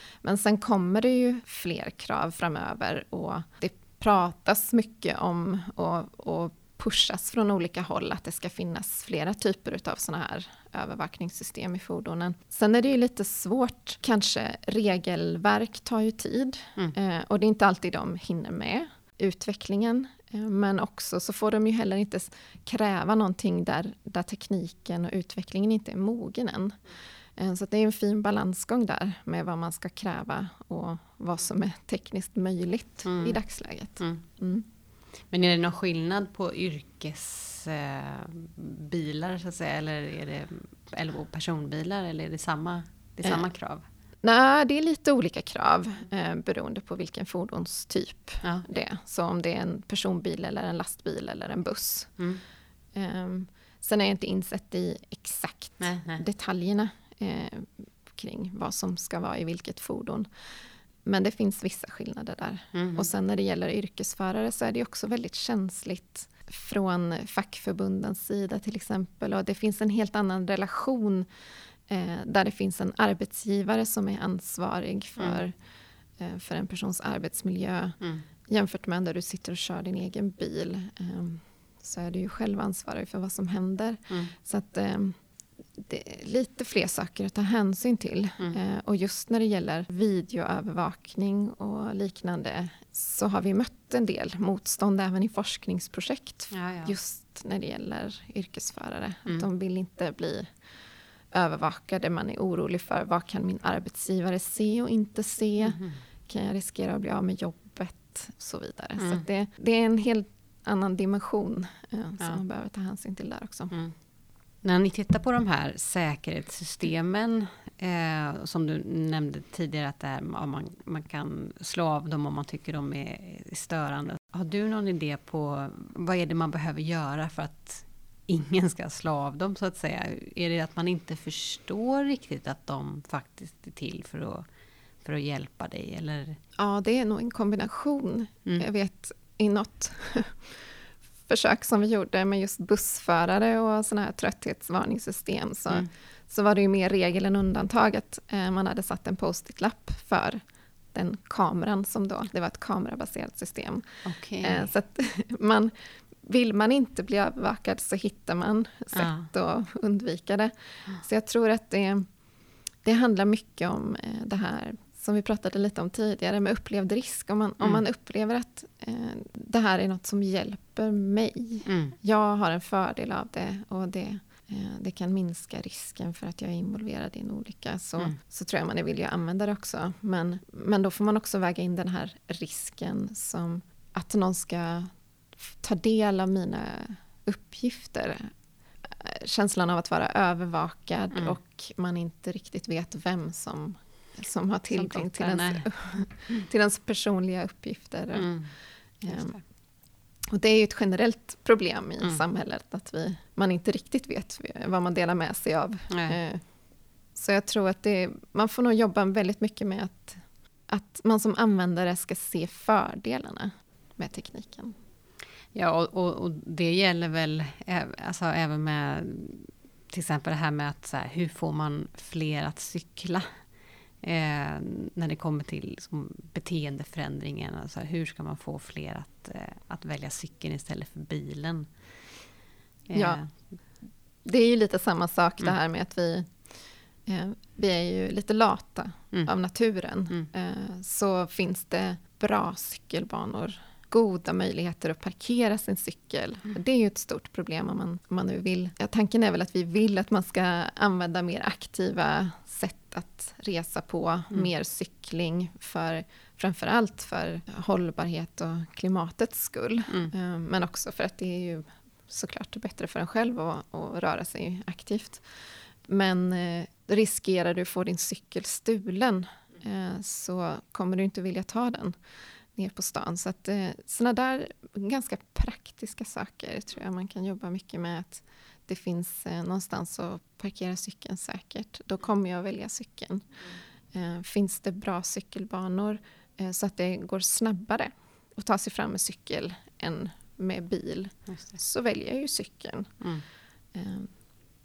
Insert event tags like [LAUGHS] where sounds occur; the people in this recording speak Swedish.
Men sen kommer det ju fler krav framöver och det pratas mycket om och, och pushas från olika håll att det ska finnas flera typer av sådana här övervakningssystem i fordonen. Sen är det ju lite svårt, kanske regelverk tar ju tid mm. eh, och det är inte alltid de hinner med utvecklingen. Eh, men också så får de ju heller inte kräva någonting där, där tekniken och utvecklingen inte är mogen än. Eh, så det är en fin balansgång där med vad man ska kräva och vad som är tekniskt möjligt mm. i dagsläget. Mm. Mm. Men är det någon skillnad på yrkesbilar eh, så att säga, eller är det eller personbilar, eller är det samma, det är samma eh, krav? Nej, det är lite olika krav eh, beroende på vilken fordonstyp ja. det är. Så om det är en personbil eller en lastbil eller en buss. Mm. Eh, sen är jag inte insett i exakt nej, nej. detaljerna eh, kring vad som ska vara i vilket fordon. Men det finns vissa skillnader där. Mm. Och sen när det gäller yrkesförare så är det också väldigt känsligt från fackförbundens sida till exempel. Och det finns en helt annan relation där det finns en arbetsgivare som är ansvarig för, mm. eh, för en persons arbetsmiljö mm. jämfört med när du sitter och kör din egen bil. Eh, så är du ju själv ansvarig för vad som händer. Mm. Så att eh, det är lite fler saker att ta hänsyn till. Mm. Eh, och just när det gäller videoövervakning och liknande så har vi mött en del motstånd även i forskningsprojekt. Ja, ja. Just när det gäller yrkesförare. Mm. Att de vill inte bli övervakade. Man är orolig för vad kan min arbetsgivare se och inte se? Mm. Kan jag riskera att bli av med jobbet? Och så vidare. Mm. Så det, det, är en helt annan dimension eh, som ja. man behöver ta hänsyn till där också. Mm. När ni tittar på de här säkerhetssystemen eh, som du nämnde tidigare att är, man, man kan slå av dem om man tycker de är störande. Har du någon idé på vad är det man behöver göra för att ingen ska slå av dem så att säga? Är det att man inte förstår riktigt att de faktiskt är till för att, för att hjälpa dig? Eller? Ja, det är nog en kombination. Mm. Jag vet i något [LAUGHS] försök som vi gjorde med just bussförare och sådana här trötthetsvarningssystem så, mm. så var det ju mer regel än undantag att eh, man hade satt en post-it-lapp för den kameran som då, det var ett kamerabaserat system. Okay. Eh, så att [LAUGHS] man, vill man inte bli övervakad så hittar man sätt ja. att undvika det. Så jag tror att det, det handlar mycket om eh, det här som vi pratade lite om tidigare med upplevd risk. Om man, mm. om man upplever att eh, det här är något som hjälper mig. Mm. Jag har en fördel av det och det, eh, det kan minska risken för att jag är involverad i en olycka. Så, mm. så tror jag man är villig att använda det också. Men, men då får man också väga in den här risken som att någon ska ta del av mina uppgifter känslan av att vara övervakad mm. och man inte riktigt vet vem som som har tillgång som till, ens, [LAUGHS] till ens personliga uppgifter. Mm. Um, och det är ju ett generellt problem i mm. samhället att vi, man inte riktigt vet vad man delar med sig av. Uh, så jag tror att det, man får nog jobba väldigt mycket med att, att man som användare ska se fördelarna med tekniken. Ja, och, och, och det gäller väl alltså, även med till exempel det här med att så här, hur får man fler att cykla? Eh, när det kommer till liksom, beteendeförändringen. Alltså, hur ska man få fler att, eh, att välja cykeln istället för bilen? Eh. Ja, det är ju lite samma sak mm. det här med att vi, eh, vi är ju lite lata mm. av naturen. Mm. Eh, så finns det bra cykelbanor goda möjligheter att parkera sin cykel. Mm. Det är ju ett stort problem om man, om man nu vill. Ja, tanken är väl att vi vill att man ska använda mer aktiva sätt att resa på, mm. mer cykling för framförallt för hållbarhet och klimatets skull. Mm. Eh, men också för att det är ju såklart bättre för en själv att, att röra sig aktivt. Men eh, riskerar du att få din cykel stulen eh, så kommer du inte vilja ta den ner på stan. Så att eh, sådana där ganska praktiska saker tror jag man kan jobba mycket med. Att det finns eh, någonstans att parkera cykeln säkert. Då kommer jag välja cykeln. Eh, finns det bra cykelbanor så att det går snabbare att ta sig fram med cykel än med bil så väljer jag ju cykeln. Mm.